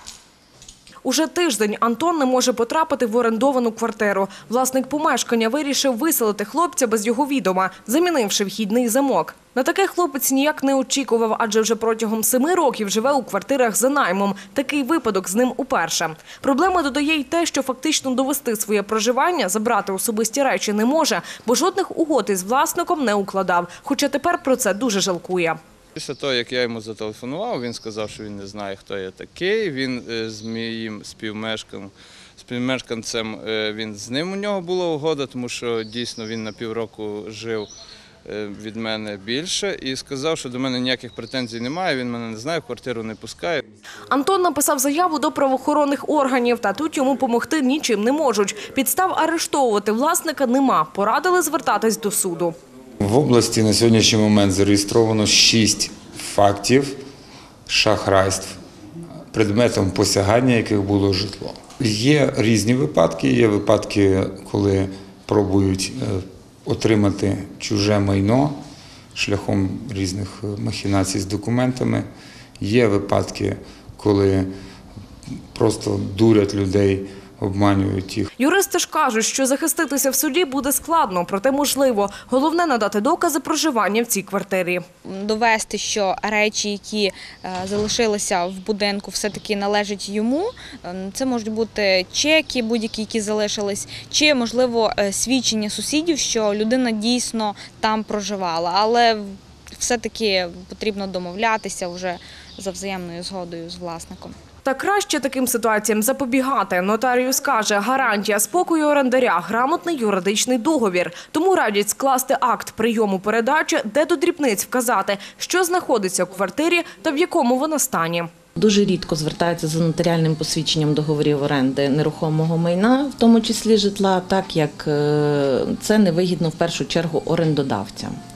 Уже тиждень Антон не може потрапити в орендовану квартиру. Власник помешкання вирішив виселити хлопця без його відома, замінивши вхідний замок. На таке хлопець ніяк не очікував, адже вже протягом семи років живе у квартирах за наймом. Такий випадок з ним уперше. Проблема додає й те, що фактично довести своє проживання, забрати особисті речі не може, бо жодних угод із власником не укладав. Хоча тепер про це дуже жалкує. Після того, як я йому зателефонував, він сказав, що він не знає, хто я такий. Він е, з моїм співмешканцем, співмешканцем він з ним у нього була угода, тому що дійсно він на півроку жив е, від мене більше і сказав, що до мене ніяких претензій немає. Він мене не знає, квартиру не пускає. Антон написав заяву до правоохоронних органів, та тут йому помогти нічим не можуть. Підстав арештовувати власника нема. Порадили звертатись до суду. В області на сьогоднішній момент зареєстровано 6 фактів шахрайств, предметом посягання яких було житло. Є різні випадки. Є випадки, коли пробують е, отримати чуже майно шляхом різних е, махінацій з документами. Є випадки, коли просто дурять людей, обманюють їх. Юристи ж кажуть, що захиститися в суді буде складно, проте можливо. Головне надати докази проживання в цій квартирі. довести, що речі, які е, залишилися в будинку, все-таки належать йому. Ем, Це можуть бути чеки, будь-які, які залишились, чи можливо е, свідчення сусідів, що людина дійсно там проживала. Але все-таки потрібно домовлятися вже за взаємною згодою з власником. Та краще таким ситуаціям запобігати. Нотаріус каже, гарантія спокою орендаря – грамотний юридичний договір. Тому радять скласти акт прийому передачі, де до дрібниць вказати, що знаходиться у квартирі та в якому вона стані. Дуже рідко звертаються за нотаріальним посвідченням договорів оренди нерухомого майна, в тому числі житла, так як е, це невигідно в першу чергу орендодавцям.